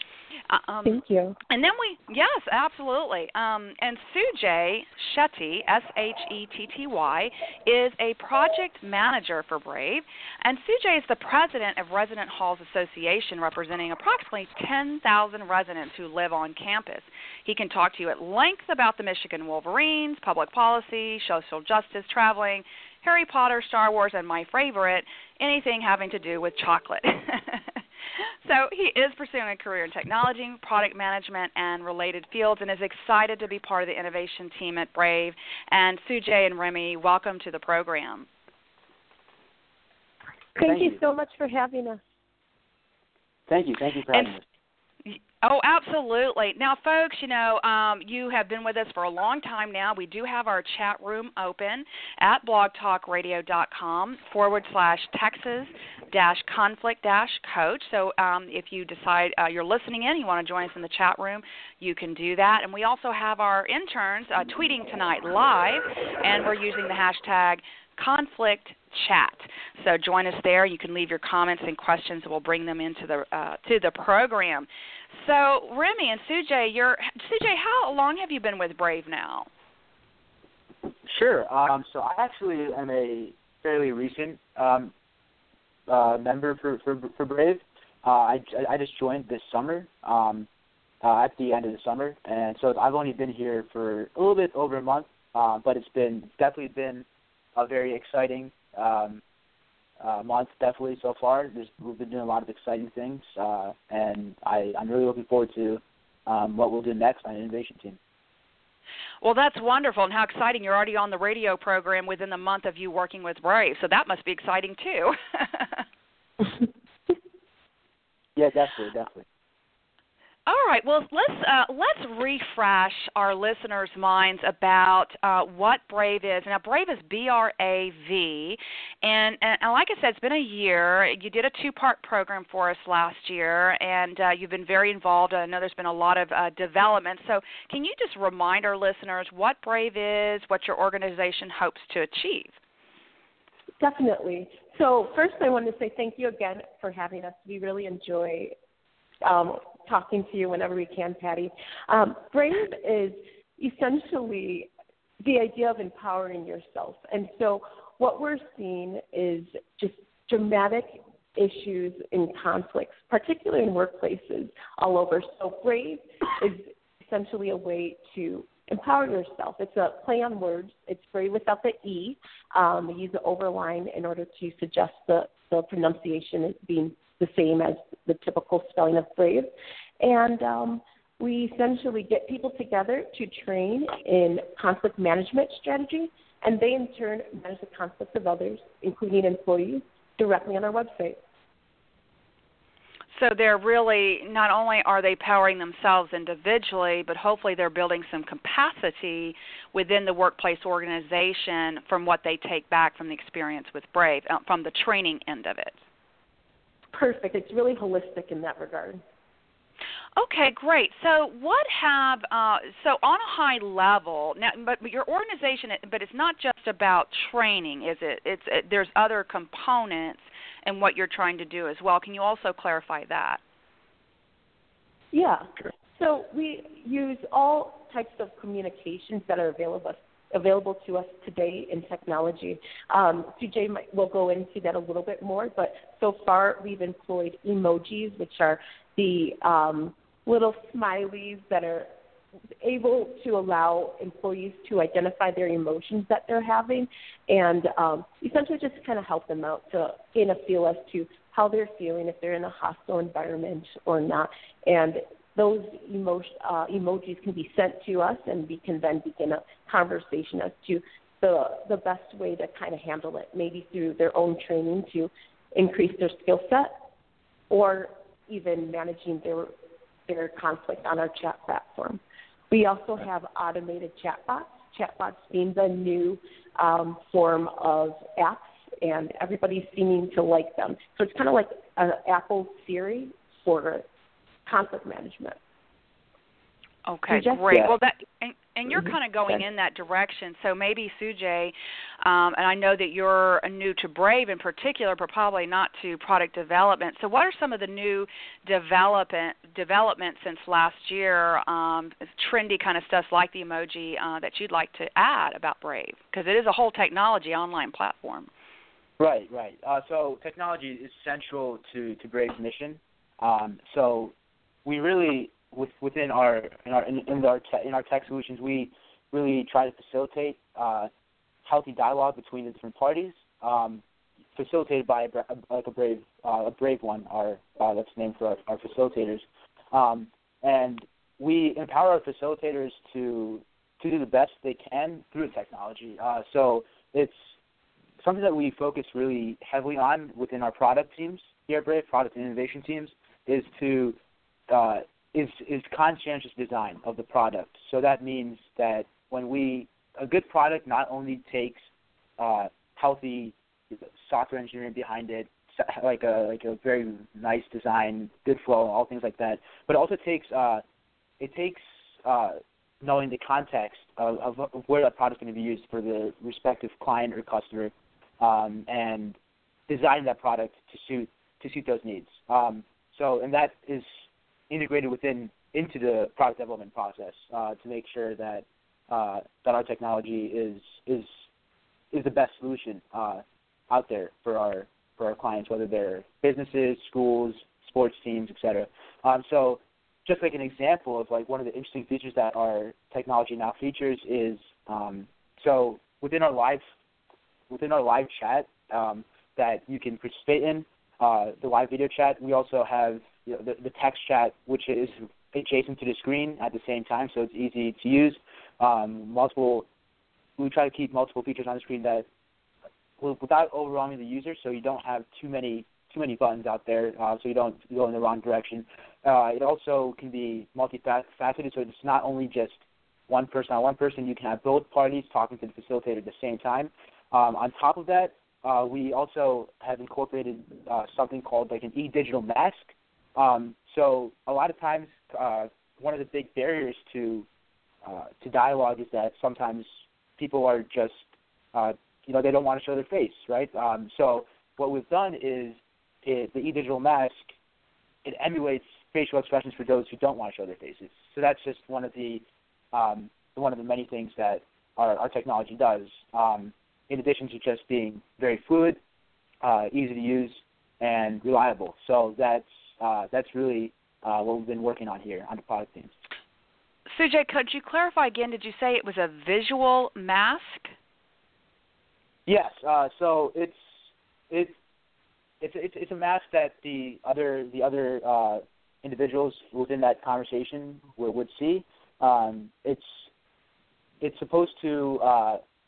Uh, um, Thank you. And then we, yes, absolutely. Um, and Sujay Shetty, S H E T T Y, is a project manager for Brav. And Sujay is the president of Resident Halls Association, representing approximately 10,000 residents who live on campus. He can talk to you at length about the Michigan Wolverines, public policy, social justice, traveling, Harry Potter, Star Wars, and my favorite, anything having to do with chocolate. so he is pursuing a career in technology, product management, and related fields, and is excited to be part of the innovation team at Brav. And Sujay and Remi, welcome to the program. Thank, Thank you. you. so much for having us. Thank you. Thank you for having and, us. Oh, absolutely. Now, folks, you know, um, you have been with us for a long time now. We do have our chat room open at blogtalkradio.com forward slash Texas dash conflict dash coach. So um, if you decide uh, you're listening in, you want to join us in the chat room, you can do that. And we also have our interns uh, tweeting tonight live, and we're using the hashtag conflict chat. So join us there. You can leave your comments and questions, and we'll bring them into the uh, to the program. So, Remi and Sujay, you're Sujay. How long have you been with Brav now? Sure. Um, so I actually am a fairly recent um, uh, member for for, for Brav. Uh, I I just joined this summer. Um, uh, at the end of the summer, and so I've only been here for a little bit over a month, uh, but it's been definitely been a very exciting um, uh, month definitely so far. There's, we've been doing a lot of exciting things, uh, and I, I'm really looking forward to um, what we'll do next on the Innovation Team. Well, that's wonderful, and how exciting! You're already on the radio program within the month of you working with Brav, so that must be exciting too. yeah, definitely, definitely. All right. Well, let's uh, let's refresh our listeners' minds about uh, what Brav is. Now, Brav is B R A V, and, and and like I said, it's been a year. You did a two-part program for us last year, and uh, you've been very involved. I know there's been a lot of uh, development. So, can you just remind our listeners what Brav is, what your organization hopes to achieve? Definitely. So, first, I want to say thank you again for having us. We really enjoy um, talking to you whenever we can, Patty. Um, Brav is essentially the idea of empowering yourself. And so what we're seeing is just dramatic issues and conflicts, particularly in workplaces all over. So Brav is essentially a way to empower yourself. It's a play on words. It's Brave without the E. Um, we use the overline in order to suggest the, the pronunciation as being the same as the typical spelling of Brave. And um, we essentially get people together to train in conflict management strategy, and they in turn manage the conflicts of others, including employees, directly on our website. So they're really not only are they powering themselves individually, but hopefully they're building some capacity within the workplace organization from what they take back from the experience with Brav, uh, from the training end of it. Perfect. It's really holistic in that regard. Okay, great. So, what have uh, so on a high level now? But, but your organization, but it's not just about training, is it? It's it, there's other components and what you're trying to do as well. Can you also clarify that? Yeah. So we use all types of communications that are available available to us today in technology. Um, Sujay might, will go into that a little bit more, but so far we've employed emojis, which are the um, little smileys that are able to allow employees to identify their emotions that they're having and um, essentially just kind of help them out to gain a feel as to how they're feeling, if they're in a hostile environment or not. And those uh, emojis can be sent to us, and we can then begin a conversation as to the the best way to kind of handle it, maybe through their own training to increase their skill set, or even managing their their conflict on our chat platform. We also have automated chatbots. Chatbots being the new um, form of apps, and everybody's seeming to like them. So it's kind of like an Apple Siri for conflict management. Okay, great. Well, that and, and you're mm-hmm. kind of going in that direction. So maybe Sujay, um, and I know that you're new to Brav in particular, but probably not to product development. So what are some of the new development developments since last year, um, trendy kind of stuff like the emoji uh, that you'd like to add about Brav? Because it is a whole technology online platform. Right, right. Uh, so technology is central to to Brav's mission. Um, so we really with, within our in our in, in our te- in our tech solutions, we really try to facilitate uh, healthy dialogue between the different parties, um, facilitated by a, like a brave uh, a brave one. Our uh, that's named for our, our facilitators, um, and we empower our facilitators to to do the best they can through the technology. Uh, so it's something that we focus really heavily on within our product teams here at Brav, product and innovation teams, is to uh, is is conscientious design of the product. So that means that when we a good product not only takes uh, healthy software engineering behind it, like a like a very nice design, good flow, all things like that, but also takes uh, it takes uh, knowing the context of, of, of where that product is going to be used for the respective client or customer, um, and designing that product to suit to suit those needs. Um, so, and that is integrated within into the product development process uh, to make sure that uh, that our technology is is is the best solution uh, out there for our for our clients, whether they're businesses, schools, sports teams, etc. Um, so, just like an example of like one of the interesting features that our technology now features is um, so within our live within our live chat um, that you can participate in uh, the live video chat. We also have you know, the, the text chat, which is adjacent to the screen at the same time, so it's easy to use. Um, multiple, we try to keep multiple features on the screen that without overwhelming the user, so you don't have too many too many buttons out there, uh, so you don't go in the wrong direction. Uh, it also can be multifaceted, so it's not only just one person on one person. You can have both parties talking to the facilitator at the same time. Um, on top of that, uh, we also have incorporated uh, something called like an e-digital mask, um, so a lot of times, uh, one of the big barriers to uh, to dialogue is that sometimes people are just uh, you know they don't want to show their face, right? Um, so what we've done is it, the e-digital mask it emulates facial expressions for those who don't want to show their faces. So that's just one of the um, one of the many things that our, our technology does. Um, in addition to just being very fluid, uh, easy to use, and reliable. So that's uh, that's really uh, what we've been working on here on the product teams. Sujay, could you clarify again? Did you say it was a visual mask? Yes. Uh, so it's it's it's it's it's a mask that the other the other uh, individuals within that conversation would, would see. Um, it's it's supposed to uh,